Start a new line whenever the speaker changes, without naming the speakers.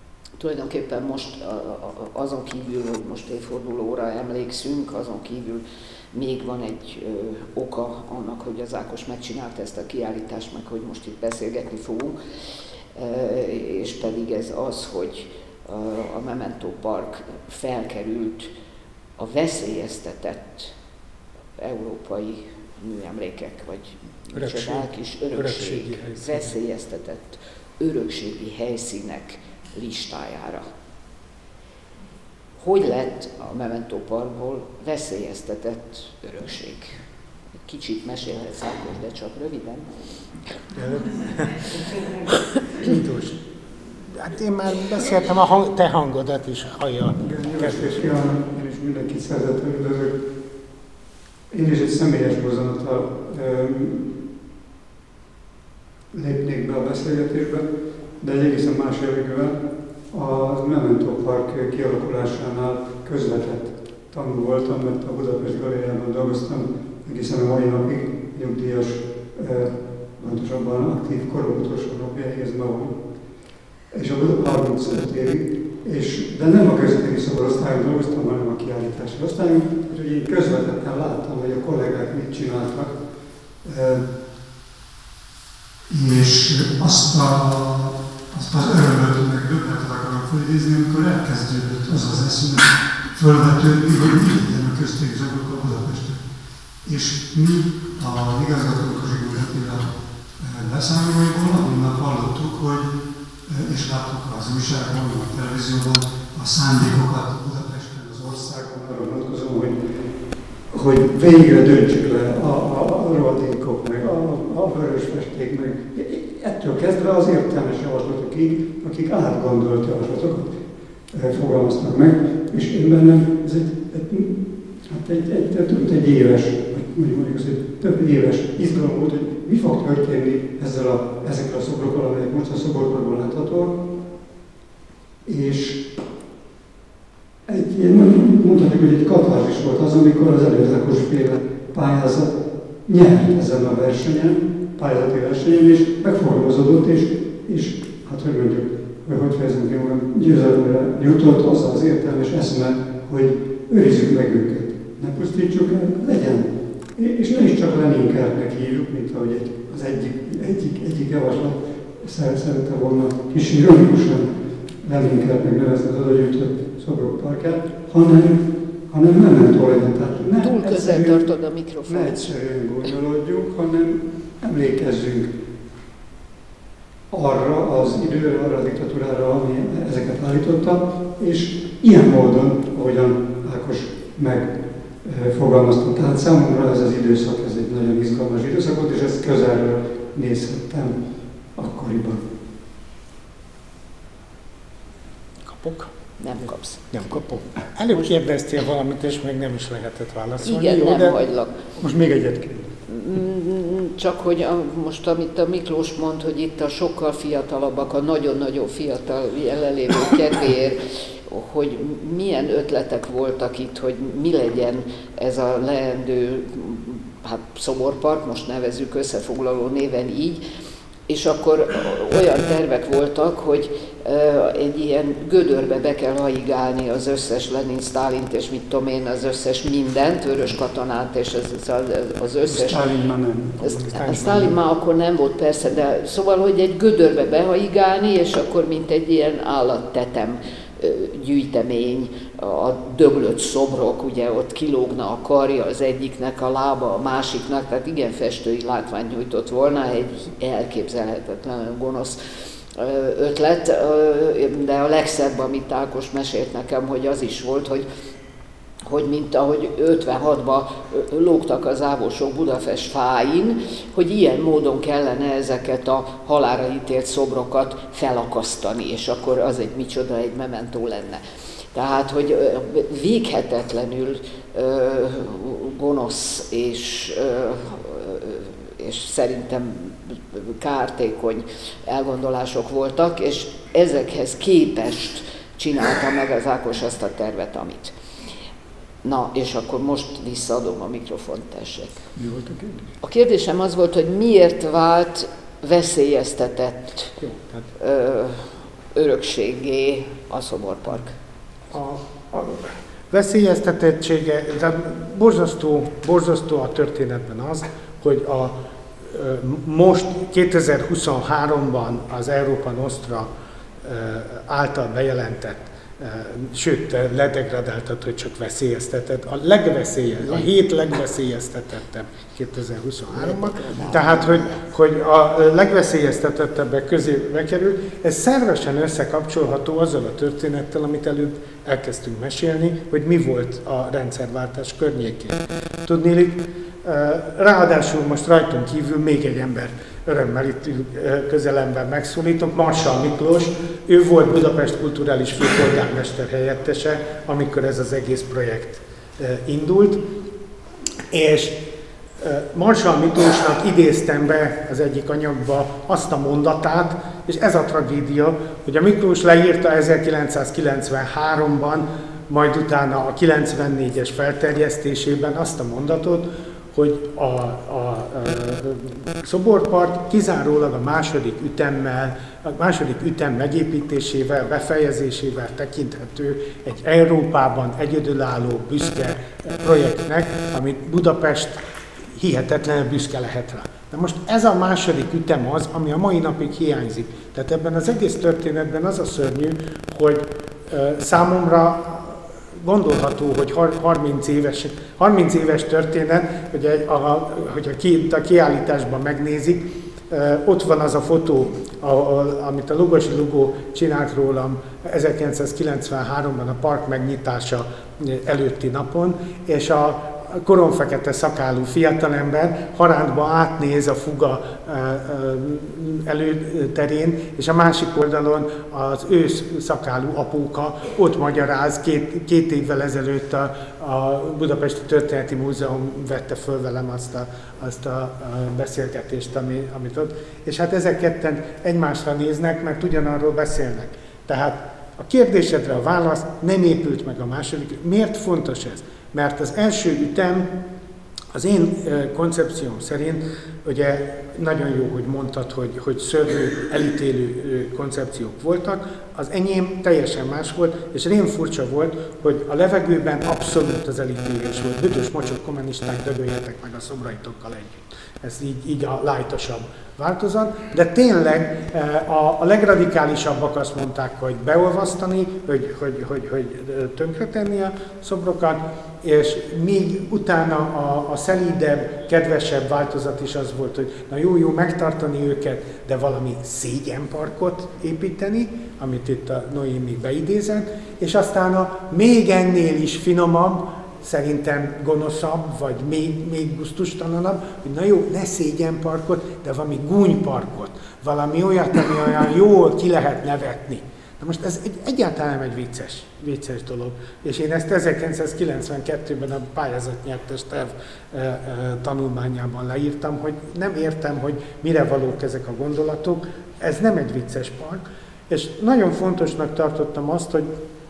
tulajdonképpen most azon kívül, hogy most évfordulóra emlékszünk, azon kívül még van egy oka annak, hogy az Ákos megcsinálta ezt a kiállítást, meg hogy most itt beszélgetni fogunk, és pedig ez az, hogy a Memento Park felkerült a veszélyeztetett európai műemlékek, vagy
Örökség.
csodák is örökség, veszélyeztetett örökségi helyszínek listájára. Hogy lett a Memento Parkból veszélyeztetett örökség? Kicsit mesélhetsz Ákos, de csak röviden.
Indulsz. Hát én már beszéltem, a hang, te hangodat is hallja.
Kezdés kívánok, én is mindenkit szeretettel üdvözlök. Én is egy személyes mozzanattal lépnék be a beszélgetésbe, de egy egészen más jellegűvel. A Memento Park kialakulásánál közvetett tanul voltam, mert a Budapest Galériában dolgoztam egészen a mai napig, nyugdíjas, pontosabban aktív korom utolsó napjáig, ez ma és a 35 évig, és, de nem a köztéri szobarosztályon dolgoztam, hanem a kiállítási osztályon, úgyhogy én közvetetten láttam, hogy a kollégák mit csináltak, és azt, a, azt az örömöt, meg döbbenetet akarok felidézni, amikor elkezdődött az az eszület fölvetődni, hogy mi legyen a köztéri a Budapesten. És mi a igazgatók a Zsigó leszámolóiból, annak hallottuk, hogy és láttuk az újságban, a televízióban a szándékokat Budapesten, az országban arra vonatkozóan, hogy, hogy végre döntsük le a, a, a rohadékok, meg a, a festék, meg. Ettől kezdve az értelmes javaslatokig, akik átgondolt javaslatokat fogalmaztak meg, és én bennem ez egy, egy, hát egy, egy, több egy éves, mondjuk, mondjuk az egy több éves izgalom volt, hogy mi fog történni ezzel a, ezekkel a szobrokkal, amelyek most a szoborban láthatóak. És egy ilyen, mondhatjuk, hogy egy katarzis volt az, amikor az előzetes féle pályázat nyert ezen a versenyen, pályázati versenyen, és megfogalmazódott, és, és hát hogy mondjuk, vagy hogy fejezem ki magam, győzelemre jutott az az értelmes eszme, hogy őrizzük meg őket. Ne pusztítsuk el, legyen és ne is csak Leninkernek hívjuk, mint ahogy egy, az egyik, egyik, egyik javaslat szerette volna kis ironikusan Leninkernek nevezni az odagyűjtött szobrok parkát, hanem, hanem nem legyen. Tehát
ne Túl közel tartod a mikrofon.
Ne egyszerűen gondolodjunk, hanem emlékezzünk arra az időre, arra a diktatúrára, ami ezeket állította, és ilyen módon, ahogyan Ákos meg fogalmaztam. Tehát számomra ez az időszak, ez egy nagyon izgalmas időszak volt, és ezt közelről nézhettem akkoriban.
Kapok?
Nem kapsz.
Nem kapok. Előbb most... kérdeztél valamit, és még nem is lehetett válaszolni.
Igen, Jó, nem de hagylak.
Most még egyet kérdez.
Mm, csak hogy a, most, amit a Miklós mond, hogy itt a sokkal fiatalabbak, a nagyon-nagyon fiatal jelenlévő kedvéért hogy milyen ötletek voltak itt, hogy mi legyen ez a leendő hát szoborpark, most nevezzük összefoglaló néven így, és akkor olyan tervek voltak, hogy egy ilyen gödörbe be kell haigálni az összes Lenin, Stálint és mit tudom én, az összes mindent, vörös katonát és az, az összes...
Stálin már nem.
A Stálin már akkor nem volt persze, de szóval, hogy egy gödörbe behaigálni, és akkor mint egy ilyen állattetem gyűjtemény, a döglött szobrok, ugye ott kilógna a karja az egyiknek, a lába a másiknak, tehát igen festői látvány nyújtott volna, egy elképzelhetetlen gonosz ötlet, de a legszebb, amit Ákos mesélt nekem, hogy az is volt, hogy hogy mint ahogy 56-ban lógtak az ávosok Budapest fáin, hogy ilyen módon kellene ezeket a halára ítélt szobrokat felakasztani, és akkor az egy micsoda, egy mementó lenne. Tehát, hogy véghetetlenül gonosz és, és szerintem kártékony elgondolások voltak, és ezekhez képest csinálta meg az Ákos azt a tervet, amit. Na, és akkor most visszaadom a mikrofont, tessék.
Mi volt a kérdés?
A kérdésem az volt, hogy miért vált veszélyeztetett Jó, hát. ö, örökségé a szoborpark?
A, a veszélyeztetettsége, de borzasztó, borzasztó a történetben az, hogy a, most 2023-ban az Európa Nostra által bejelentett sőt, ledegradáltat, hogy csak veszélyeztetett, a legveszélyes, a hét legveszélyeztetettebb 2023-ban, tehát, hogy, hogy a legveszélyeztetettebbek közé bekerül, ez szervesen összekapcsolható azzal a történettel, amit előbb elkezdtünk mesélni, hogy mi volt a rendszerváltás környékén. Tudnélik, ráadásul most rajtunk kívül még egy ember örömmel itt közelemben megszólítok. Marsa Miklós, ő volt Budapest kulturális főpolgármester helyettese, amikor ez az egész projekt indult, és Marsa Miklósnak idéztem be az egyik anyagba azt a mondatát, és ez a tragédia, hogy a Miklós leírta 1993-ban, majd utána a 94-es felterjesztésében azt a mondatot, hogy a, a, a szoborpark kizárólag a második ütemmel, a második ütem megépítésével, befejezésével tekinthető egy Európában egyedülálló büszke projektnek, amit Budapest hihetetlenül büszke lehet rá. De most ez a második ütem az, ami a mai napig hiányzik. Tehát ebben az egész történetben az a szörnyű, hogy számomra gondolható, hogy 30 éves, 30 éves történet, hogy a, a, hogy a, ki, a kiállításban megnézik, ott van az a fotó, a, a, amit a Lugosi Lugó csinált rólam 1993-ban a park megnyitása előtti napon, és a, koronfekete szakálú fiatalember harántba átnéz a fuga előterén, és a másik oldalon az ősz szakálú apóka ott magyaráz, két, két évvel ezelőtt a, a Budapesti Történeti Múzeum vette föl velem azt a, azt a, beszélgetést, ami, amit ott. És hát ezek ketten egymásra néznek, mert ugyanarról beszélnek. Tehát a kérdésedre a válasz nem épült meg a második. Miért fontos ez? Mert az első ütem az én koncepcióm szerint, ugye nagyon jó, hogy mondtad, hogy, hogy szörnyű, elítélő koncepciók voltak, az enyém teljesen más volt, és rém furcsa volt, hogy a levegőben abszolút az elítélés volt. Büdös mocsok kommunisták, dögöljetek meg a szobraitokkal együtt. Ez így, így a lájtosabb változat, de tényleg a, a legradikálisabbak azt mondták, hogy beolvasztani, hogy, hogy, hogy, hogy tönkretenni a szobrokat, és még utána a, a szelídebb, kedvesebb változat is az volt, hogy na jó, jó megtartani őket, de valami szégyenparkot építeni, amit itt a Noémi beidézett, és aztán a még ennél is finomabb, szerintem gonoszabb, vagy még, még guztustalanabb, hogy na jó, ne szégyenparkot, de valami gúnyparkot, valami olyat, ami olyan jól ki lehet nevetni. Na most ez egy, egyáltalán nem egy vicces, vicces dolog. És én ezt 1992-ben a pályázatnyertes terv tanulmányában leírtam, hogy nem értem, hogy mire valók ezek a gondolatok. Ez nem egy vicces park. És nagyon fontosnak tartottam azt, hogy